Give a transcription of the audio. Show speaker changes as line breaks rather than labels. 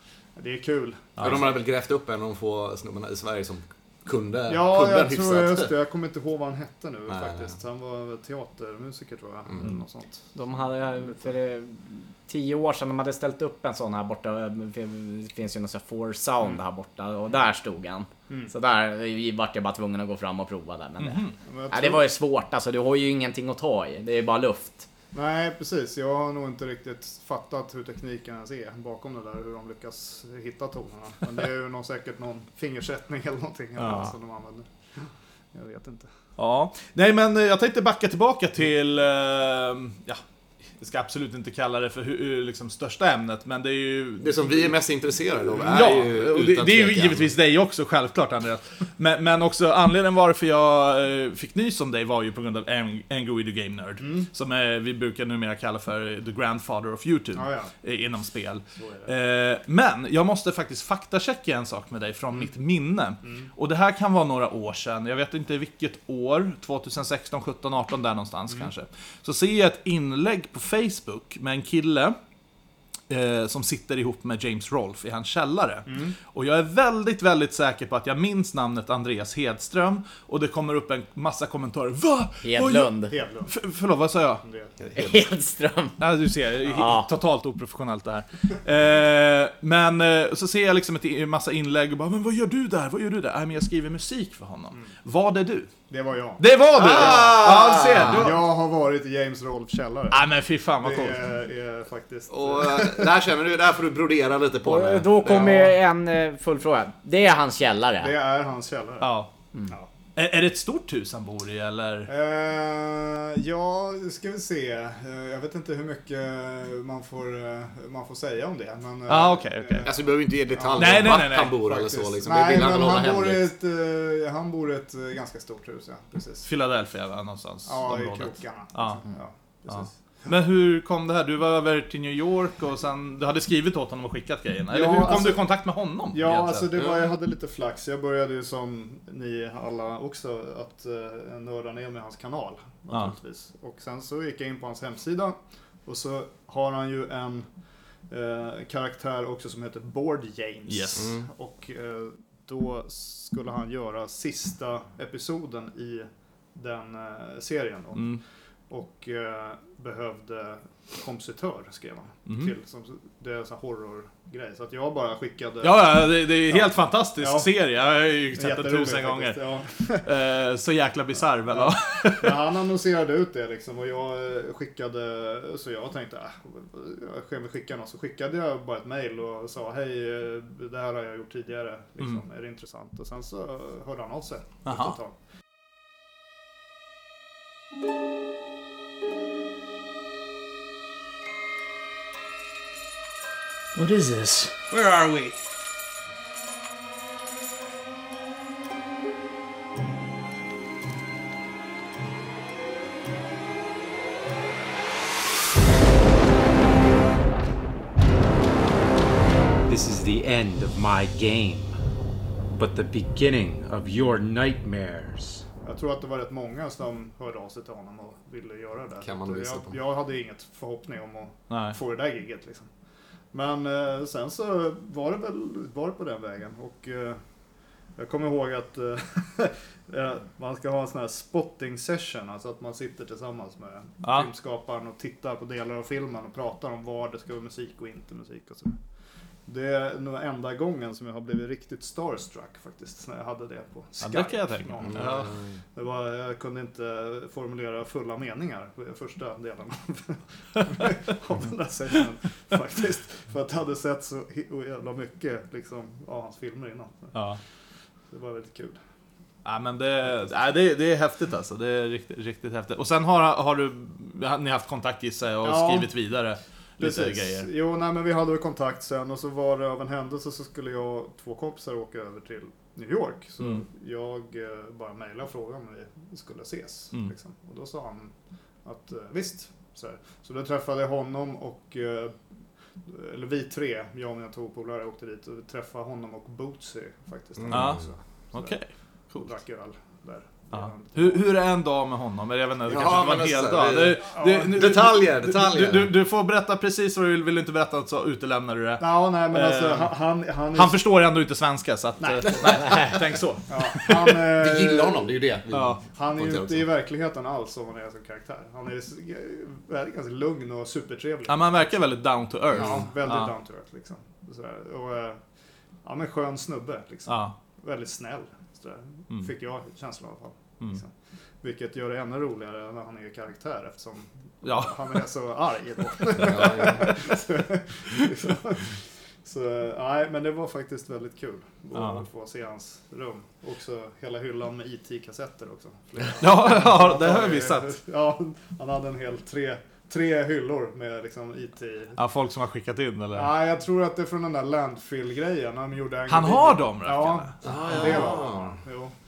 Det är kul.
Ja, de hade väl grävt upp en av de få snubbarna i Sverige som kunde,
Ja,
kunde
jag
hyfsat.
tror just det. Jag kommer inte ihåg vad han hette nu
Nej,
faktiskt. Han var teatermusiker tror jag.
Mm.
Eller något sånt.
De hade för eh, tio år sedan, de hade ställt upp en sån här borta. eh, Det finns ju någon sån här Four Sound här borta och där stod han.
Mm.
Så där eh, vart jag bara tvungen att gå fram och prova där. Men det,
Men jag
ja, det
tror-
var ju svårt alltså, du har ju ingenting att ta i. Det är bara luft.
Nej, precis. Jag har nog inte riktigt fattat hur tekniken ens är bakom det där. Hur de lyckas hitta tonerna. Men det är ju någon, säkert någon fingersättning eller någonting
Ja.
som de använder. Jag vet inte.
Ja, nej men eh, jag tänkte backa tillbaka till, eh, ja, jag ska absolut inte kalla det för hu- hu- liksom största ämnet, men det är ju...
Det som vi är mest intresserade av är
Ja,
ju
och det,
utan
det är ju
tvekan-
givetvis dig också, självklart Andreas. Men, men också anledningen varför jag eh, fick nys om dig var ju på grund av Ang- Angry Video Game Nerd.
Mm.
Som eh, vi brukar numera kalla för the grandfather of YouTube
Ja, ja.
eh, inom spel.
Så är det.
Eh, men jag måste faktiskt faktachecka en sak med dig från mitt minne. Och det här kan vara några år sedan, jag vet inte vilket år, 2016, 17, 18 där någonstans kanske. Så ser jag ett inlägg på Facebook med en kille eh, som sitter ihop med James Rolfe i hans källare. Och jag är väldigt, väldigt säker på att jag minns namnet Andreas Hedström och det kommer upp en massa kommentarer. Va? Vad gör-
Hedlund.
Hedlund.
För, förlåt, vad sa jag?
Det-
Hedström.
Ja, du ser. he-
Ja.
Totalt oprofessionellt det här. Eh, men eh, så ser jag liksom ett i- massa inlägg och bara Men vad gör du där? Vad gör du där? Nej, men jag skriver musik för honom.
Mm.
Var det du?
Det var jag.
Det var du! Ah! Ja, ser du.
Jag har varit i James Rolfs källare.
Nej men fy fan vad
Det
coolt.
är, är faktiskt...
Och eh, det här känner du, det här får du brodera lite på nu.
Och eh, då kommer en eh, följdfråga. Det är hans källare.
Det är hans källare.
Ja.
Ja.
Är, är det ett stort hus han bor i eller?
Eh, ja, ska vi se. Eh, jag vet inte hur mycket eh, man får, eh, man får säga om det. Men, eh,
Ah, okej, okej.
eh,
Alltså vi behöver inte ge detaljer
Nej,
om
nej,
vart
nej, nej.
han bor
faktiskt.
eller så liksom. det
Nej,
vill han
men
väl hålla
han bor, i
hemligt.
ett, eh, han bor i ett eh, ganska stort hus, ja. Precis.
Philadelphia va? någonstans?
Ja, i
området.
krokarna.
Ja. Mm.
Ja, precis.
Men hur kom det här? Du var över till New York och sen, du hade skrivit åt honom och skickat grejerna. Eller
Ja,
hur kom
alltså-
du i kontakt med honom?
Ja,
egentligen?
alltså det
Mm.
var, jag hade lite flax. Jag började ju som ni alla också att eh, nörda ner med hans kanal.
Ja.
Naturligtvis. Och sen så gick jag in på hans hemsida och så har han ju en eh, karaktär också som heter Board James.
Yes.
Mm.
Och eh, då skulle han göra sista episoden i den eh, serien. Då.
Mm.
Och eh, behövde kompositör skrev han.
Mhm.
Till, som, det är en sån här horrorgrej. Så att jag bara skickade
Ja, ja, det, det är en helt fantastisk
Ja.
serie. Jag har ju sett den
Jätteroligt
tusen gånger.
faktiskt, Ja.
Eh, så jäkla bisarr väl? Ja.
Men han annonserade ut det liksom och jag eh, skickade, så jag tänkte, äh, jag ska väl skicka något. Så skickade jag bara ett mail och sa, hej, eh, det här har jag gjort tidigare, liksom,
Mm.
är det intressant? Och sen så hörde han av sig efter
Aha.
ett tag.
What is this?
Where are we?
This is the end of my game, but the beginning of your nightmares.
Jag tror att det var rätt många som hörde av sig till honom och ville göra det.
Kan man
Så
visa
jag,
på.
jag hade inget förhoppning om att
Nej.
få det där giget liksom. Men eh, sen så var det väl var det på den vägen och eh, Jag kommer ihåg att eh, eh, man ska ha en sån här spotting session, alltså att man sitter tillsammans med
Ja.
filmskaparen och tittar på delar av filmen och pratar om vad det ska vara musik och inte musik och så. Det är nog enda gången som jag har blivit riktigt starstruck faktiskt, när jag hade det på
Ja,
Skype.
det kan jag tänka mig.
Ja.
Ja.
Det var, jag kunde inte formulera fulla meningar på första delen av den där sessionen faktiskt. För att jag hade sett så hi- jävla mycket liksom, av hans filmer innan.
Ja.
Det var väldigt kul.
Ja, men det, nej, det, det är häftigt alltså. Det är riktigt, riktigt häftigt. Och sen har, har du, ni har haft kontakt gissar jag och
Ja.
skrivit vidare lite grejer.
Jo, nej, men vi hade väl kontakt sen och så var det av en händelse så skulle jag och två kompisar åka över till New York. Så
Mm.
jag eh, bara mejlade och frågade om vi skulle ses.
Mm.
Liksom. Och då sa han att eh, visst. Så, här. så då träffade jag honom och eh, eller vi tre, jag och mina två polare åkte dit och vi träffade honom och Bootsy faktiskt.
Mm.
Ja.
också. Så
Okej,
där. Och
coolt.
Drack öl där.
Ja. Hur, hur är en dag med honom? Eller Jag vet inte, det
Ja,
kanske inte var
men
en hel
alltså,
dag.
det-
Det, det, nu-
Detaljer,
du,
detaljer.
du, du får berätta precis vad du vill, vill du inte berätta så utelämnar du det.
Ja, nej men alltså
Eh,
han, han, han, är-
Han förstår ändå inte svenska så att... eh, Nej. nej tänk så.
ja, han, eh,
Vi gillar honom, det är ju det. Vi-
Ja.
Han är
Och
ju
det
inte
också.
i verkligheten alls som han är som karaktär. Han är s- väldigt- ganska lugn och supertrevlig.
Ja, men han verkar väldigt down to earth.
Ja, väldigt
Ja.
down to earth liksom. Sådär. Och, eh, ja men skön snubbe liksom.
Ja.
Väldigt snäll. Sådär.
Mm.
Fick jag känslan i alla fall.
Mm.
Liksom. Vilket gör det ännu roligare när han är karaktär eftersom
Ja.
han är så arg då.
Ja, ja.
Liksom. Så eh, nej, men det var faktiskt väldigt kul att
Ja.
få se hans rum. Också hela hyllan med IT-kassetter också. Flera.
Ja, ja, det har jag missat.
Ja, han hade en hel tre, tre hyllor med liksom IT.
Ja, folk som har skickat in eller?
Ja, jag tror att det är från den där landfill-grejen. Han, gjorde en
Han har dem
Ja,
rackarna?
en del av dem. Jo,